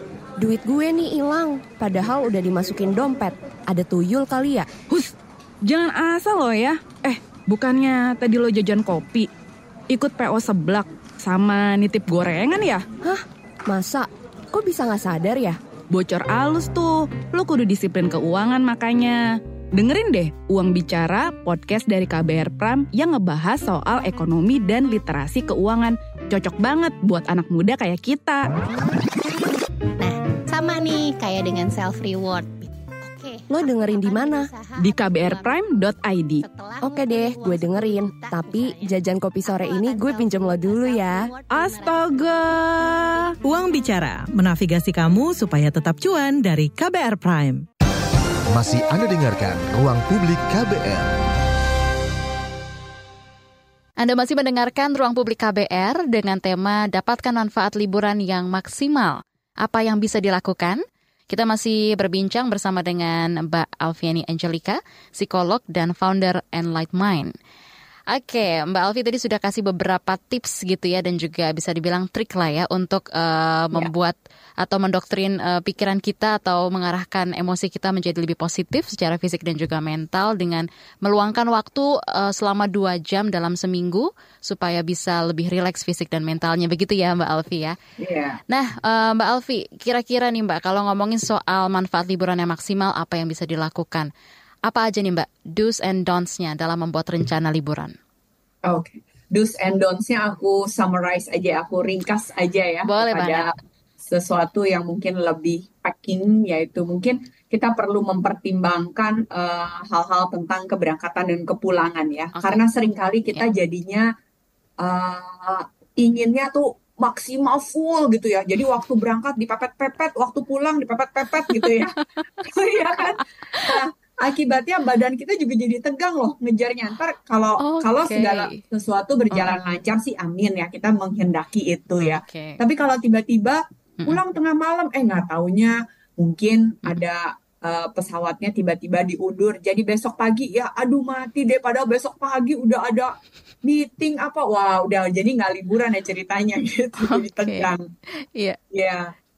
Duit gue nih hilang, padahal udah dimasukin dompet. Ada tuyul kali ya? Hus, jangan asal lo ya. Eh, bukannya tadi lo jajan kopi, ikut PO seblak, sama nitip gorengan ya? Hah? Masa? Kok bisa nggak sadar ya? Bocor alus tuh, lo kudu disiplin keuangan makanya. Dengerin deh Uang Bicara, podcast dari KBR Pram yang ngebahas soal ekonomi dan literasi keuangan. Cocok banget buat anak muda kayak kita. Sama nih kayak dengan self reward. Oke. Lo dengerin di mana? Di kbrprime.id. Oke deh, gue dengerin. Tapi jajan kopi sore ini gue pinjem lo dulu ya. Astaga. Uang Bicara, menavigasi kamu supaya tetap cuan dari KBR Prime. Masih Anda dengarkan Ruang Publik KBR. Anda masih mendengarkan Ruang Publik KBR dengan tema Dapatkan Manfaat Liburan yang Maksimal. Apa yang bisa dilakukan? Kita masih berbincang bersama dengan Mbak Alfiani Angelica, psikolog dan founder Enlight Mind. Oke, Mbak Alfi tadi sudah kasih beberapa tips gitu ya dan juga bisa dibilang trik lah ya untuk eh, membuat atau mendoktrin eh, pikiran kita atau mengarahkan emosi kita menjadi lebih positif secara fisik dan juga mental dengan meluangkan waktu eh, selama dua jam dalam seminggu supaya bisa lebih rileks fisik dan mentalnya begitu ya Mbak Alfi ya. Iya. Nah, eh, Mbak Alfi, kira-kira nih Mbak, kalau ngomongin soal manfaat liburan yang maksimal, apa yang bisa dilakukan? Apa aja nih Mbak, do's and don'ts-nya dalam membuat rencana liburan? Oke. Do's and don'ts-nya aku summarize aja, aku ringkas aja ya Boleh kepada sesuatu yang mungkin lebih packing, yaitu mungkin kita perlu mempertimbangkan eh, hal-hal tentang keberangkatan dan kepulangan ya. Oke. Karena sering kali kita jadinya eh, inginnya tuh maksimal full gitu ya. Jadi waktu berangkat dipepet-pepet, waktu pulang dipepet-pepet gitu ya. Iya kan? Nah, akibatnya badan kita juga jadi tegang loh ngejarnya. Ntar kalau kalau Oke. segala sesuatu berjalan lancar sih amin ya kita menghendaki itu ya. Oke. Tapi kalau tiba-tiba pulang tengah malam eh nggak taunya mungkin ada eh, pesawatnya tiba-tiba diundur jadi besok pagi ya aduh mati deh padahal besok pagi udah ada meeting apa wah udah jadi nggak liburan ya ceritanya gitu jadi Oke. tegang Iya. ya